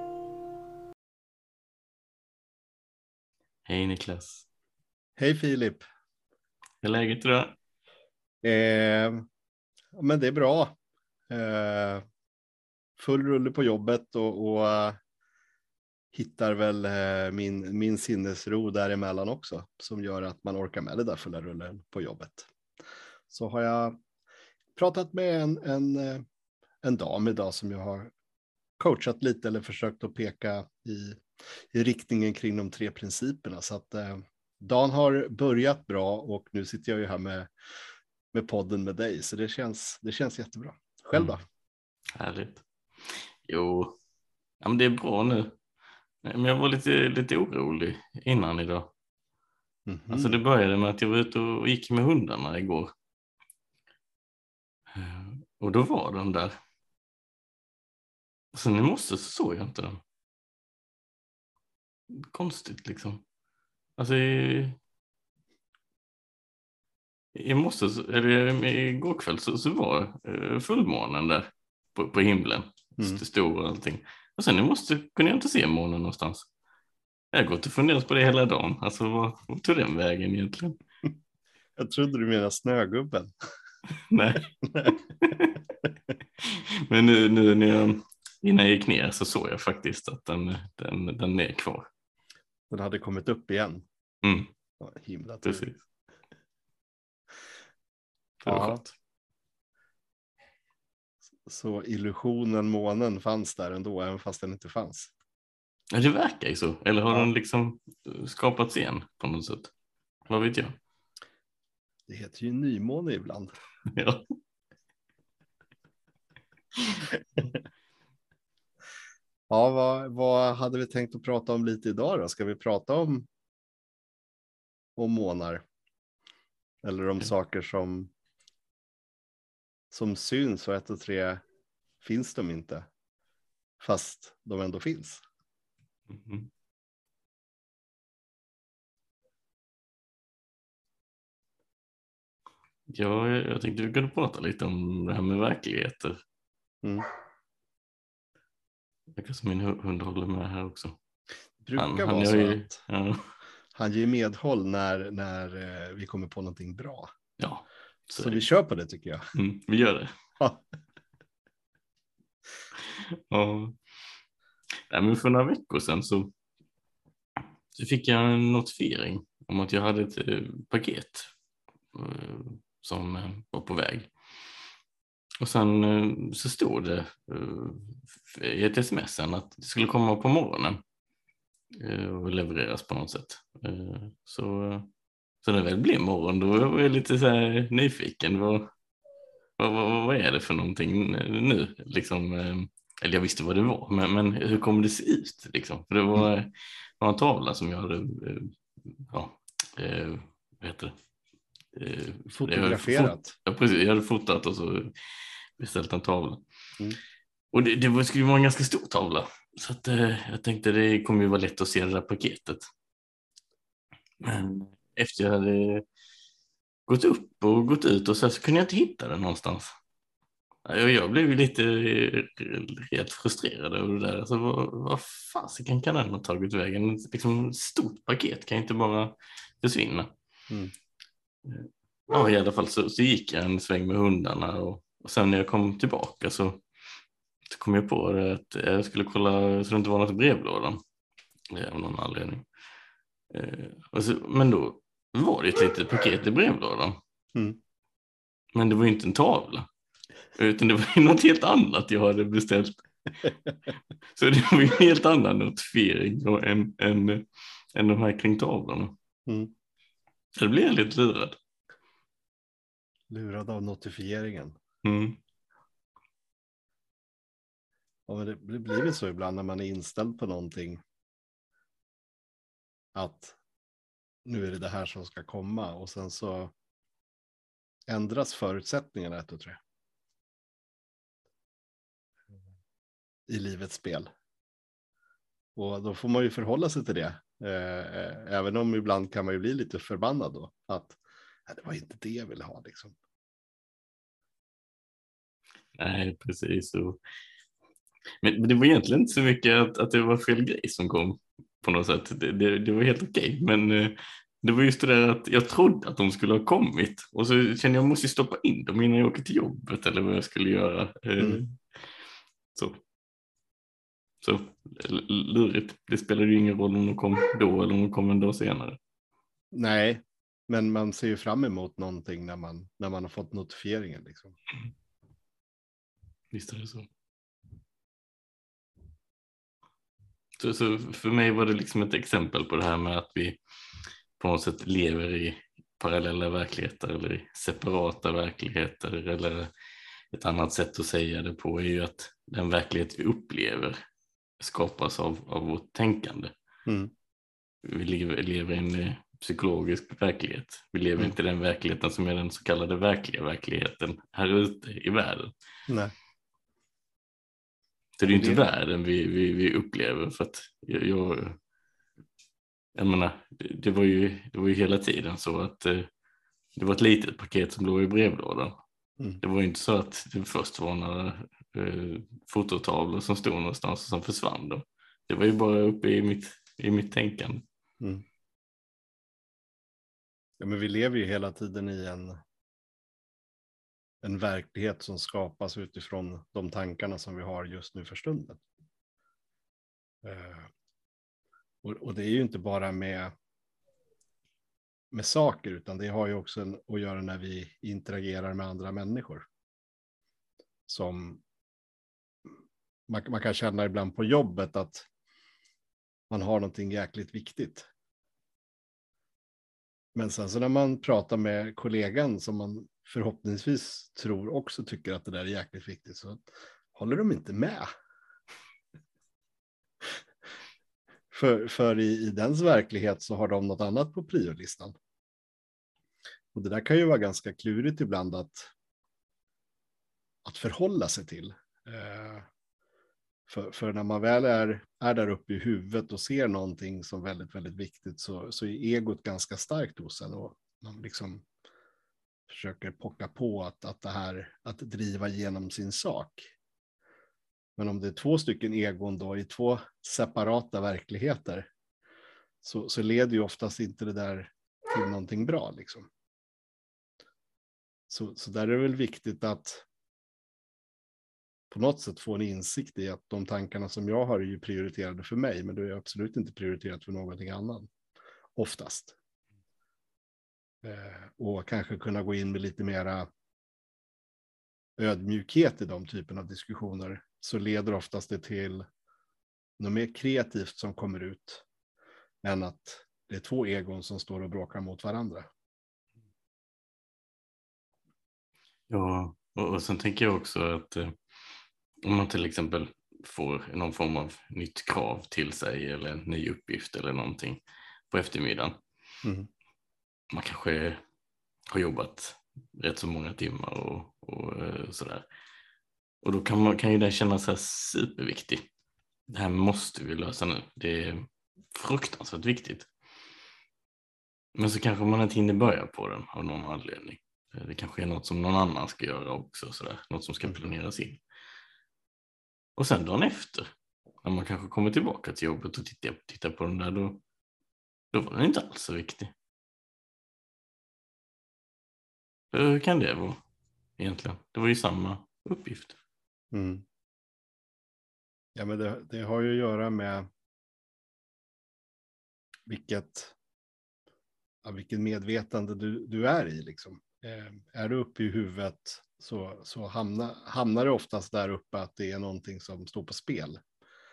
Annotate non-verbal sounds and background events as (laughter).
Hej Niklas. Hej Filip. Hur är läget idag? Eh, men det är bra. Eh, full rulle på jobbet och, och hittar väl eh, min, min sinnesro däremellan också som gör att man orkar med det där fulla rullen på jobbet. Så har jag pratat med en, en, eh, en dam idag som jag har coachat lite eller försökt att peka i, i riktningen kring de tre principerna. Så att eh, dagen har börjat bra och nu sitter jag ju här med, med podden med dig så det känns, det känns jättebra. Själv då? Mm. Härligt. Jo, ja, men det är bra nu. Men jag var lite, lite orolig innan idag. Mm -hmm. Alltså det började med att jag var ute och gick med hundarna igår. Eh, och då var de där. Sen i morse så såg jag inte dem. Konstigt liksom. Alltså i, i morse, eller igår kväll så, så var eh, fullmånen där på, på himlen. Mm. Stor och allting. Och sen morse kunde jag inte se månen någonstans. Jag har gått och funderat på det hela dagen. Alltså vad, vad tog den vägen egentligen? (laughs) Jag trodde du menade snögubben. (laughs) Nej. (laughs) Men nu, nu när jag, innan jag gick ner så såg jag faktiskt att den, den, den är kvar. Den hade kommit upp igen. Mm. Ja, himla tur. Precis. Det var ja. Så illusionen månen fanns där ändå, även fast den inte fanns. Ja, det verkar ju så. Eller har den liksom skapats igen på något sätt? Vad vet jag? Det heter ju nymåne ibland. (laughs) Ja. (laughs) ja, vad, vad hade vi tänkt att prata om lite idag då? Ska vi prata om, om månar? Eller om saker som som syns och ett och tre finns de inte. Fast de ändå finns. Mm. Ja, jag tänkte vi kunde prata lite om det här med verkligheter. Mm. Jag som min hund håller med här också. Det brukar han, vara han så ju, att ja. han ger medhåll när, när eh, vi kommer på någonting bra. Ja, så, så vi kör på det tycker jag. Mm, vi gör det. Ja. (laughs) ja. Nej, men för några veckor sedan så, så fick jag en notifiering om att jag hade ett eh, paket eh, som eh, var på väg. Och sen eh, så stod det eh, i ett sms att det skulle komma på morgonen eh, och levereras på något sätt. Så så när det väl blev morgon då var jag lite så nyfiken. Vad, vad, vad, vad är det för någonting nu? Liksom, eh, eller jag visste vad det var, men, men hur kommer det se ut? Liksom? För det var, mm. var en tavla som jag hade, eh, ja, eh, vad heter det? Fotograferat. ja, precis, jag hade fotat och så beställt en tavla. Mm. Och det, det skulle vara en ganska stor tavla. Så att, jag tänkte det kommer ju vara lätt att se det där paketet. Men efter jag hade gått upp och gått ut och så, så kunde jag inte hitta den någonstans. Jag blev lite rätt frustrerad över det där. Alltså, vad, vad fasiken kan den ha tagit vägen? Liksom, ett stort paket kan inte bara försvinna. Mm. Ja, i alla fall så, så, gick jag en sväng med hundarna och, och sen när jag kom tillbaka så, så kom jag på det att jag skulle kolla så det inte var något i brevlådan. Av någon anledning. Eh, så, men då var det ett litet paket i brevlådan. Mm. Men det var inte en tavla. Utan det var något helt annat jag hade beställt. (laughs) Så det var en helt annan notifiering än, än, än de här kring tavlorna. Mm. Så det blev jag lite lurad. Lurad av notifieringen. Mm. Ja, men det blir väl så ibland när man är inställd på någonting. Att nu är det det här som ska komma och sen så ändras förutsättningarna ett och tre. I livets spel. Och då får man ju förhålla sig till det. Eh, även om ibland kan man ju bli lite förbannad då. Att nej, det var inte det jag ville ha liksom. Nej, precis. Men, men det var egentligen inte så mycket att, att det var fel grej som kom på något sätt. Det, det, det var helt okej, men eh, det var just det där att jag trodde att de skulle ha kommit och så kände jag jag måste stoppa in dem innan jag åker till jobbet eller vad jag skulle göra. Eh, Mm. Så. Så lurigt. Det spelade ju ingen roll om de kom då eller om de kom en dag senare. Nej, men man ser ju fram emot någonting när man, när man har fått notifieringen. Liksom. Visst är det så. Så. Så för mig var det liksom ett exempel på det här med att vi på något sätt lever i parallella verkligheter eller i separata verkligheter eller ett annat sätt att säga det på är ju att den verklighet vi upplever skapas av, av vårt tänkande. Mm. Vi lever, lever i en eh, psykologisk verklighet. Vi lever Mm. inte i den verkligheten som är den så kallade verkliga verkligheten här ute i världen. Nej. Så det är ju inte Det- världen vi, vi, vi upplever för att jag, jag, jag menar, det, var ju, det var ju hela tiden så att eh, det var ett litet paket som låg i brevlådan. Mm. Det var ju inte så att det först var några eh, fototavlor som stod någonstans och som försvann då. Det var ju bara uppe i mitt, i mitt tänkande. Mm. Ja, men vi lever ju hela tiden i en, en verklighet som skapas utifrån de tankarna som vi har just nu för stunden. Eh, och, och det är ju inte bara med, med saker, utan det har ju också en, att göra när vi interagerar med andra människor. Som man, man kan känna ibland på jobbet att man har någonting jäkligt viktigt. Men sen så när man pratar med kollegan som man förhoppningsvis tror också tycker att det där är jäkligt viktigt så håller de inte med. (laughs) För, för i, i dens verklighet så har de något annat på priolistan. Och det där kan ju vara ganska klurigt ibland att, att förhålla sig till. Eh, för, för när man väl är, är där uppe i huvudet och ser någonting som väldigt, väldigt viktigt så, så är egot ganska starkt hos en och man liksom försöker pocka på att, att det här, att driva igenom sin sak. Men om det är två stycken egon då i två separata verkligheter så, så leder ju oftast inte det där till någonting bra liksom. Så, så där är det väl viktigt att på något sätt få en insikt i att de tankarna som jag har är ju prioriterade för mig, men det är absolut inte prioriterat för någonting annat. Oftast. Eh, och kanske kunna gå in med lite mera ödmjukhet i de typen av diskussioner så leder oftast det till något mer kreativt som kommer ut än att det är två egon som står och bråkar mot varandra. Ja, och, och sen tänker jag också att eh, om man till exempel får någon form av nytt krav till sig eller en ny uppgift eller någonting på eftermiddagen. Mm. Man kanske har jobbat rätt så många timmar och, och eh, sådär. Och då kan, man, kan ju det kännas här superviktig. Det här måste vi lösa nu. Det är fruktansvärt viktigt. Men så kanske man inte hinner börja på den av någon anledning. Eh, Det kanske är något som någon annan ska göra också, sådär. något som ska Mm. planeras in. Och sen dagen efter, när man kanske kommer tillbaka till jobbet och tittar, tittar på den där, då, då var den inte alls så viktig. Hur kan det vara egentligen? Det var ju samma uppgift. Mm. Ja, men det, det har ju att göra med vilket, ja, vilket medvetande du, du är i. Liksom. Eh, är du uppe i huvudet så, så hamnar, hamnar det oftast där uppe att det är någonting som står på spel